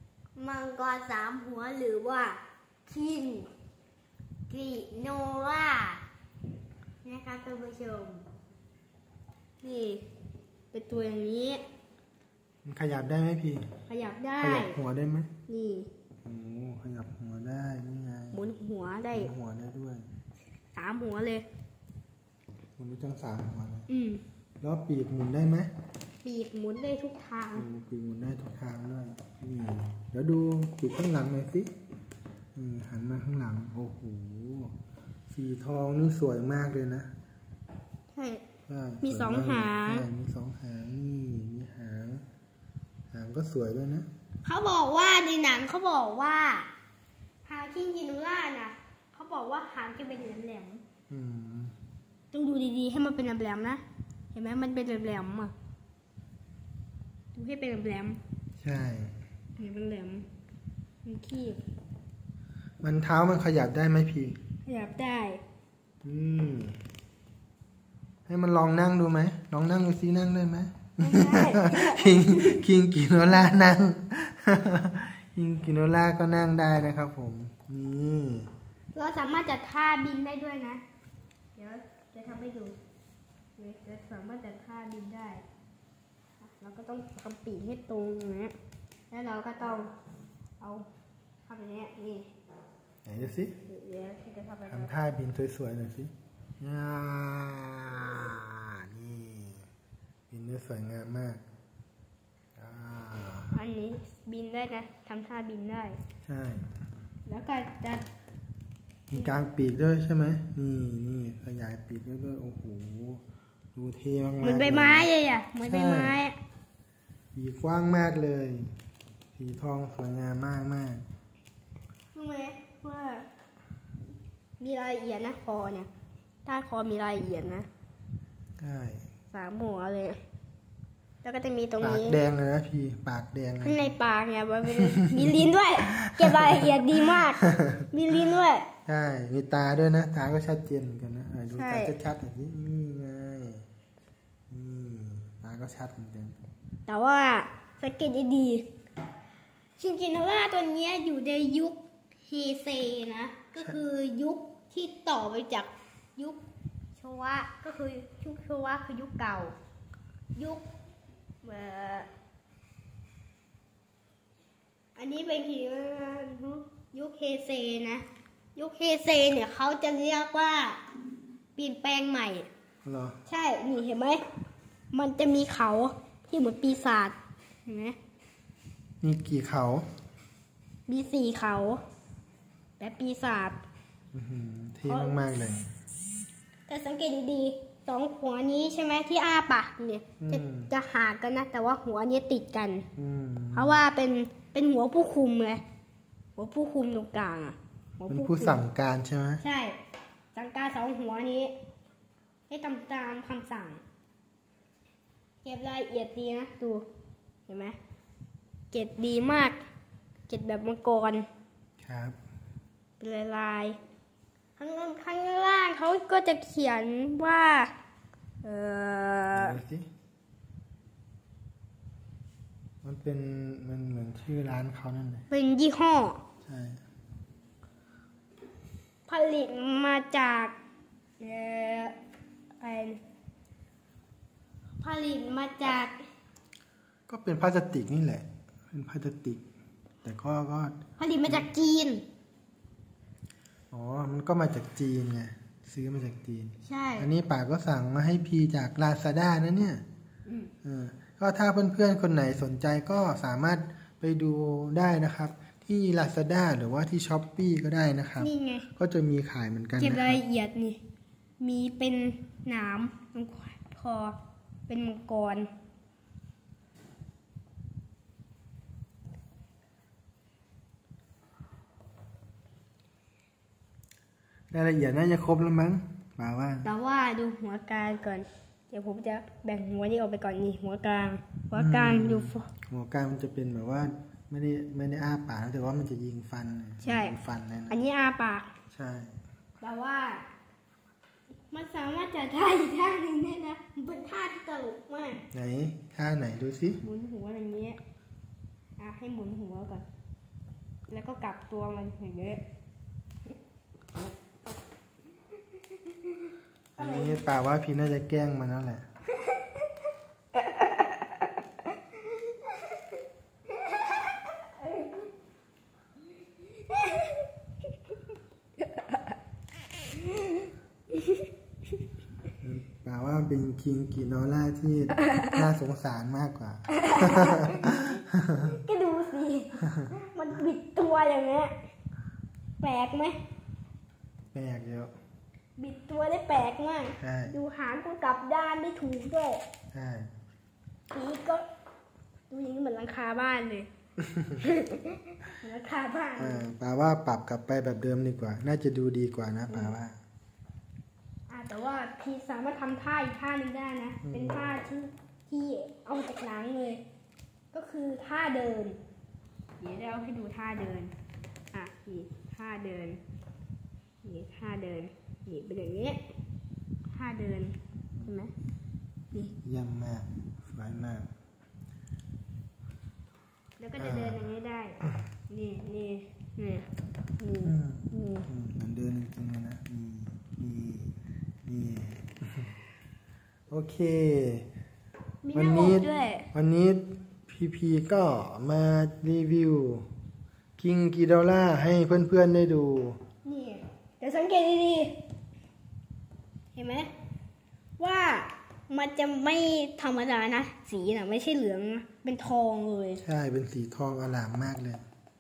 มังกรสามหัวหรือว่าคินกิโนล่านะครับท่านผู้ชม นี่เป็นตัวอย่างนี้ มันขยับได้ไหมพี่ ขยับได้ขยับหัวได้ไหมนี่โอ้ขยับหัวได้นี่ไงหมุนหัวได้หมุนหัวได้ด้วยสามหัวเลยหมุนได้ทั้งสามหัวเลยอืมแล้วปีกหมุนได้ไหม ปีกหมุนได้ทุกทางโอ้ปีกหมุนได้ทุกทางด้วยนี่เดี๋ยวดูปีกข้างหลังหน่อยสิอืมหันมาข้างหลัง โอ้โห สีทองนี่สวยมากเลยนะ ใช่ใช่มีวยสองกเลยหางใช่มีสองหางนี่ มีหาง หางก็สวยด้วยนะ เขาบอกว่าในหนังเขาบอกว่า หางคิงกิโนล่าน่ะ เขาบอกว่าหางจะเป็นแหลมๆอืมต้องดูดีๆ ให้มันเป็นแหลมๆนะ เห็นไหมมันเป็นแหลมๆอะดู ให้เป็นแหลมใช่ๆเห็นเป็นแหลมมันขี้มันเท้ามันขยับได้ไหมพี่ขยับได้ อืมให้มันลองนั่งดูไหมลองนั่งดูซินั่งได้ไหมไม่ได้คิงคิงกิโนล่านั่งคิงกิโนล่าก็นั่งได้นะครับ ผมนี่เราสามารถจัดท่าบินได้ด้วยนะ เดี๋ยวจะทำให้ดูเดี๋ยวจะสามารถจัดท่าบินได้อะ เราก็ต้องทำปีกให้ตรงอย่างนี้ยแล้วเราก็ต้องเอาทำอย่างเนี้ยนี่ไหนดูสิเดี๋ยวที่จะทำไปทำท่าบินสวยๆหน่อยสิอ่านี่บินได้สวยงามมากอ่าอันนี้บินได้นะทำท่าบินได้ ใช่ แล้วก็จะมีกลางปีกด้วยใช่ไหมนี่นี่ขยายปีกด้วยด้วยโอ้โหดูเท่มากๆเหมือนใบไม้เลยอะเหมือนใบไม้ อะปีกกว้างมากเลย สีทองสวยงามมากมากรู้ไหมว่า มีรายละเอียดนะคอเนี่ยใต้คอมีรายละเอียดนะใช่สามหัวเลย แล้วก็จะมีตรงปากนี้แดงเลยนะพี่ ปากแดงเลข้างยในปากเนี่ยมันเป็นมีลิ้นด้วย เก็บรายละเอียดดีมาก มีลิ้นด้วย ใช่ มีตาด้วยนะ ตาก็ชัดเจนเหมือนกันนะอะดูใช่ตาชัดๆหน่อยสินี่ไงนี่ตาก็ชัดเหมือนกัน แต่ว่าสังเกตดีๆชินจินล่าตัวเนี้ยอยู่ในยุคเฮเซนะ ก็คือยุคที่ต่อไปจากยุคโชวะก็คือยุคโชวะคือยุคเก่า ยุคเอ่ออันนี้เป็นทียุคเฮเซนะ ยุคเฮเซเนี่ยเขาจะเรียกว่าเปลี่ยนแปลงใหม่เหรอใช่ นี่เห็นไหม มันจะมีเขา ที่เหมือนปีศาจเห็นไหมมีกี่เขา มีสี่เขาแบบปีศาจอื้อหือเท่มากๆเลย แต่สังเกตดีๆสองหัวนี้ใช่ไหมที่อ้าปากเนี่ย จะอืมจะห่างกันนะ แต่ว่าหัวเนี้ยติดกันอืมเพราะว่าเป็นเป็นหัวผู้คุมไงหัวผู้คุมตรงกลางอะหัวเป็นคุผู้มสั่งการใช่ไหมใช่สั่งการสองหัวนี้ ให้ทำตามคำสั่ง เก็บรายละเอียดดีนะดู เห็นไหมเก็บดีมาก เก็บแบบมังกร ครับ เป็นลายลายๆข้างล่างข้างล่างเขาก็จะเขียนว่า เออดูสิมันเป็นมันเหมือนชื่อร้านเขานั่นเลยเป็นยี่ห้อ ใช่ ผลิตมาจาก เอออะไร ผลิตมาจาก ก็เป็นพลาสติกนี่แหละ เป็นพลาสติก แต่ก็ก็ผลิตมาจากจีน อ๋อ มันก็มาจากจีนไงซื้อมาจากจีน ใช่ อันนี้ป่าก็สั่งมาให้พีจากลาซาด้านะเนี่ยอืมเออก็ถ้าเพื่อนๆ คนไหนสนใจก็สามารถไปดูได้นะครับ ที่ Lazada หรือว่าที่ s h อ p e e ก็ได้นะครับ นี่ไง ก็จะมีขายเหมือนกันเก็บนะครารัยบละเอียดนี่ มีเป็นหนามตรงคอ เป็นมังกร รายละเอียดน่าจะครบแล้วมั้งป่าว่า แต่ว่าดูหัวกลางก่อน เดี๋ยวผมจะแบ่งหัวนี้ออกไปก่อนนี่หัวกลาง หัวกลางดูฟหัวกลางมันจะเป็นแบบว่าไม่ได้ไม่ได้อ้าปากแต่ว่ามันจะยิงฟันใช่ยิงฟันเลยนะอันนี้อาปาก ใช่ แต่ว่า มันสามารถจัดท่าอีกท่าหนึ่งได้นะมันเป็นท่าที่ตลกมาก ไหนท่าไหนดูสิหมุนหัวอย่างเงี้ยอะให้หมุนหัวก่อน แล้วก็กลับตัวมันอย่างเงี้ยอันนี้ป่าว่าพี่น่าจะแกล้งมันแล้วแหละ ป่าว่าเป็น คิงกิโนล่าที่น่าสงสารมากกว่า ก็ดูสิ มันบิดตัวอย่างเงี้ย แปลกไหม แปลกเยอะ บิดตัวได้แปลกมาก ดูหางก็กลับด้านได้ถูกด้วยใช่ปีกก็ดูอย่างนี้เหมือนหลังคาบ้านเลยเหมือนหลังคาบ้านป่าว่าปรับกลับไปแบบเดิมดีกว่า น่าจะดูดีกว่านะป่าว่า แต่ว่าพี่สามารถทำท่าอีกท่าหนึงได้นะ เป็นท่าที่ที่เอาจากหนังเลย ก็คือท่าเดิน เดี๋ยวเราให้ดูท่าเดิน อะนี่ท่าเดินนี่ท่าเดินนี่เป็นอย่างนี้ท่าเดินเห็นไหมนี่เยี่ยมมากสวยมาก แล้วก็จะเดินอย่างนี้ได้ นี่นี่นี่นี่อืมนี่ อืมเหมือนเดินจริงๆเลยนะนี่นี่นี่ โอเคมีหวันน้าอนี้กด้วยวันนี้พีพีก็มารีวิวคิงกิโดล่าให้เพื่อนๆได้ดู นี่เดี๋ยวสังเกตดีๆ เห็นไหมว่ามันจะไม่ธรรมดานะ สีน่ะไม่ใช่เหลืองนะเป็นทองเลย ใช่เป็นสีทองอลามมากเลย